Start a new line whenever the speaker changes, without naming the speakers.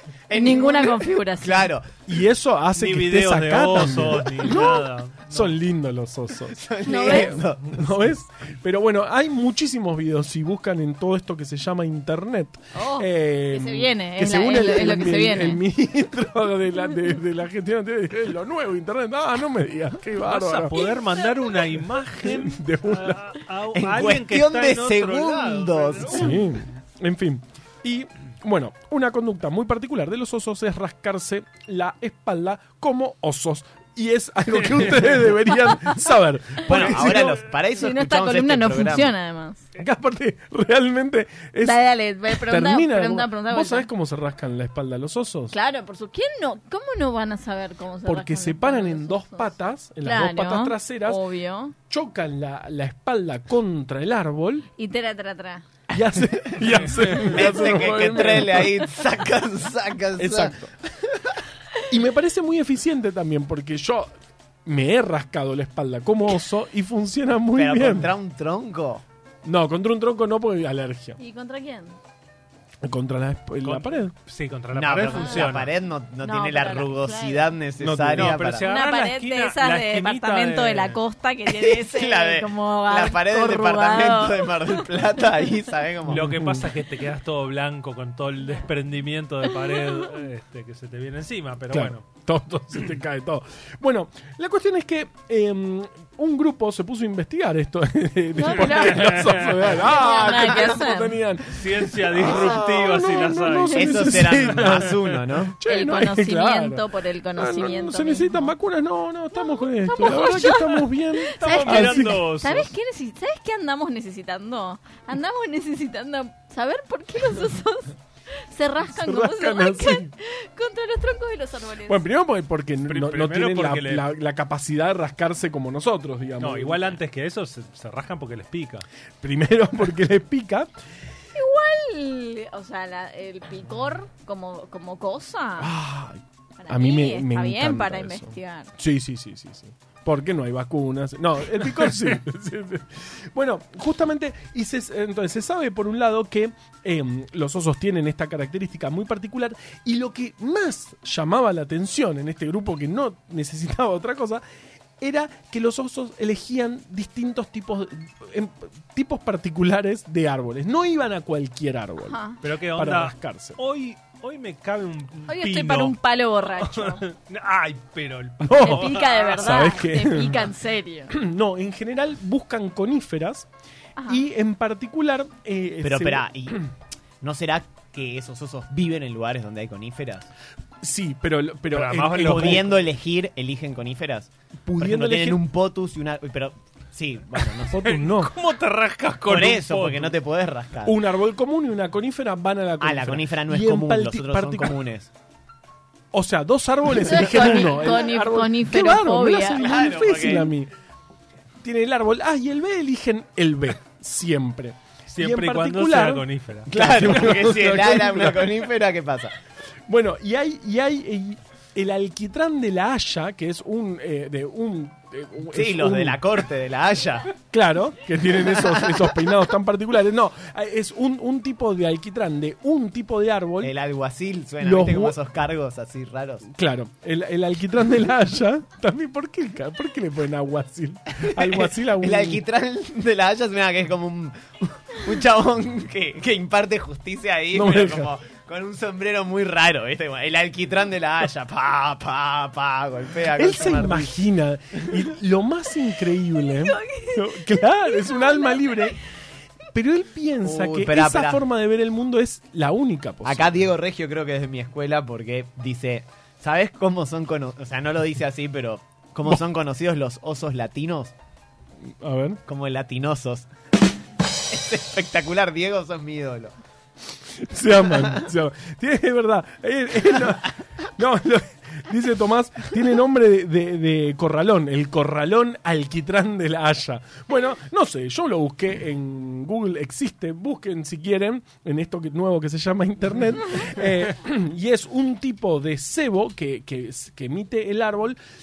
En ninguna configuración.
Claro.
Y eso hace
ni
que estés
videos de
acá
osos,
también.
ni nada.
Son lindos los osos.
¿No ves?
Eso.
¿No ves? Pero bueno, hay muchísimos videos si buscan en todo esto que se llama internet.
Oh,
Eh,
que se viene,
que
es la-
según
es
el,
lo- es lo
el-
que se viene.
el ministro de la, de, de la gestión anterior, es lo nuevo internet. Ah, no me digas, qué
Vas a
bárbaro.
poder mandar una imagen
De una.
a, a- a
En
alguien que
cuestión
está
de
en otro lado.
segundos.
Sí. En fin. Y bueno, una conducta muy particular de los osos es rascarse la espalda como osos. Y es algo que ustedes deberían saber.
Bueno,
Porque si
ahora
no-
los, para eso
Si no, esta
escuchamos
columna
este
no
programa.
funciona, además.
Acá aparte, realmente es...
Dale, dale, ve, pregunta,
termina...
pregunta, pregunta,
¿Vos
vuelta.
sabés cómo se rascan la espalda los osos?
Claro, por su... ¿Quién no? ¿Cómo no van a saber cómo se
Porque
rascan
se
los
paran
pelos
en
los
dos
osos?
patas, en las dos
Claro, Oh.
patas traseras,
Obvio.
chocan la, la espalda contra el árbol
Y tra, tra, tra.
y hacen... y hacen- y hacen
Ese
un
que, que
movimiento.
trele ahí, sacan, sacan,
Exacto. Y me parece muy eficiente también, porque yo me he rascado la espalda como oso y funciona muy
Pero
bien.
contra un tronco.
No, contra un tronco no, porque hay alergia.
¿Y contra quién?
Contra la, esp- la
Con-
pared.
Sí, contra la
no,
pared
pero
funciona.
la pared no, no
No,
tiene la
pero la-
rugosidad necesaria
No, pero
para...
se agarra
Una
la
pared
esquina-
de
la
esas de
esquinita
departamento de...
de-
la costa que tiene ese
la, de-
como
la
ar-
pared del
corrugado.
departamento de Mar del Plata, ahí, ¿sabes cómo?
Lo que pasa es que te quedas todo blanco con todo el desprendimiento de pared este, que se te viene encima, pero
Claro,
bueno.
todo, todo se te cae todo. Bueno, la cuestión es que eh, un grupo se puso a investigar esto. de- de
No,
por
mirá.
qué los osos de- ah,
nada
qué
que
tiempo
hacer.
tenían.
Ciencia disruptiva
Ah,
si
no,
las
no,
hay.
no, se
Esos
necesita.
eran más uno, ¿no?
Che,
el
no, eh,
conocimiento
claro.
por
No,
el
no, no,
conocimiento.
se necesitan
mismo.
vacunas, no, no, estamos con esto. La verdad que estamos bien.
¿Sabes
Así
qué?
mirando osos.
¿Sabes qué, necesi- ¿Sabes qué andamos necesitando? Andamos necesitando saber por qué los osos se rascan
Se
como se
rascan así.
rascan contra los troncos de los árboles.
Bueno, primero porque, porque no-
Pri-
no,
primero
tienen la,
porque le-
la- la capacidad de rascarse como nosotros, digamos.
No, igual antes que eso se, se rascan porque les pica.
Primero porque les pica.
El- o sea, la- el picor como, como cosa.
Ah,
Ay,
A Para
Ah, A mí
mí
me-
está
me
bien
encanta
para
eso.
investigar.
Sí, sí, sí, sí, sí. Porque no hay vacunas. No, el picor sí. Sí, sí. Bueno, justamente, y se- entonces se sabe por un lado que em, los osos tienen esta característica muy particular y lo que más llamaba la atención en este grupo que no necesitaba otra cosa era que los osos elegían distintos tipos, em, tipos particulares de árboles. No iban a cualquier árbol
Ajá.
Pero qué
para
onda.
rascarse.
Hoy, hoy me cabe un.
Hoy
pino.
estoy para un palo borracho.
Ay, pero el palo.
No.
Te pica de verdad.
¿Sabés qué?
Te pica en serio.
No, en general buscan coníferas
Ajá.
y en particular... eh,
Pero
se-
espera, ¿y ¿no será que esos osos viven en lugares donde hay coníferas?
Sí, pero... lo- pero,
Pero
en-
además
en-
lo-
Pudiendo elegir, eligen coníferas. Por
Pudiendo
ejemplo,
elegir-
tienen un potus y una... uy, Pero sí, bueno, no sé.
Potum no.
¿Cómo te rascas con
Por
un
eso,
poto?
porque no te podés rascar.
Un árbol común y una conífera van a la conífera.
Ah, la conífera no
Y
es
en
común, los
parti-
otros son
partic-
comunes.
O sea, dos árboles
Eso es
eligen
coni-
uno. el
coni-
árbol- Qué
coniferofobia.
bárbaro, me lo hacen muy
Claro,
difícil
porque-
a mí. Tiene el árbol A y el B, eligen el B, siempre.
Siempre y,
en
cuando
particular-
sea conífera.
Claro, porque si el ala es una conífera, ¿qué pasa?
Bueno, y hay, y hay y el alquitrán de la Haya, que es un... eh, de un eh, un-
Sí,
es
los
un-
de la corte, de la Haya.
Claro, que tienen esos, esos peinados tan particulares. No, es un, un tipo de alquitrán de un tipo de árbol.
El alguacil suena,
Los
¿viste? Como
bu-
esos cargos así raros.
Claro, el, el alquitrán de la Haya. También, ¿por qué, el ca- por qué le ponen aguacil? Alguacil a un.
El alquitrán de la Haya suena que es como un, un chabón que, que imparte justicia ahí,
No me
pero
deja.
como con un sombrero muy raro, ¿viste? Como El alquitrán de la Haya, pa, pa, pa, golpea.
Él
golpea
se
Martín.
imagina. Y lo más increíble. claro, es un alma libre. Pero él piensa
Uy,
que
esperá,
esa
esperá.
forma de ver el mundo es la única posible.
Acá Diego Regio creo que es de mi escuela porque dice, ¿sabes cómo son conocidos? O sea, no lo dice así, pero ¿cómo son conocidos los osos latinos?
A ver.
Como latinosos. Es espectacular, Diego, sos mi ídolo.
Se aman, se aman. Tiene, es verdad. Él- él no, no, lo- dice Tomás, tiene nombre de, de- de corralón, el corralón alquitrán de la Haya. Bueno, no sé, yo lo busqué en Google, existe, busquen si quieren, en esto que, nuevo que se llama Internet. Eh, y es un tipo de cebo que, que, que emite el árbol,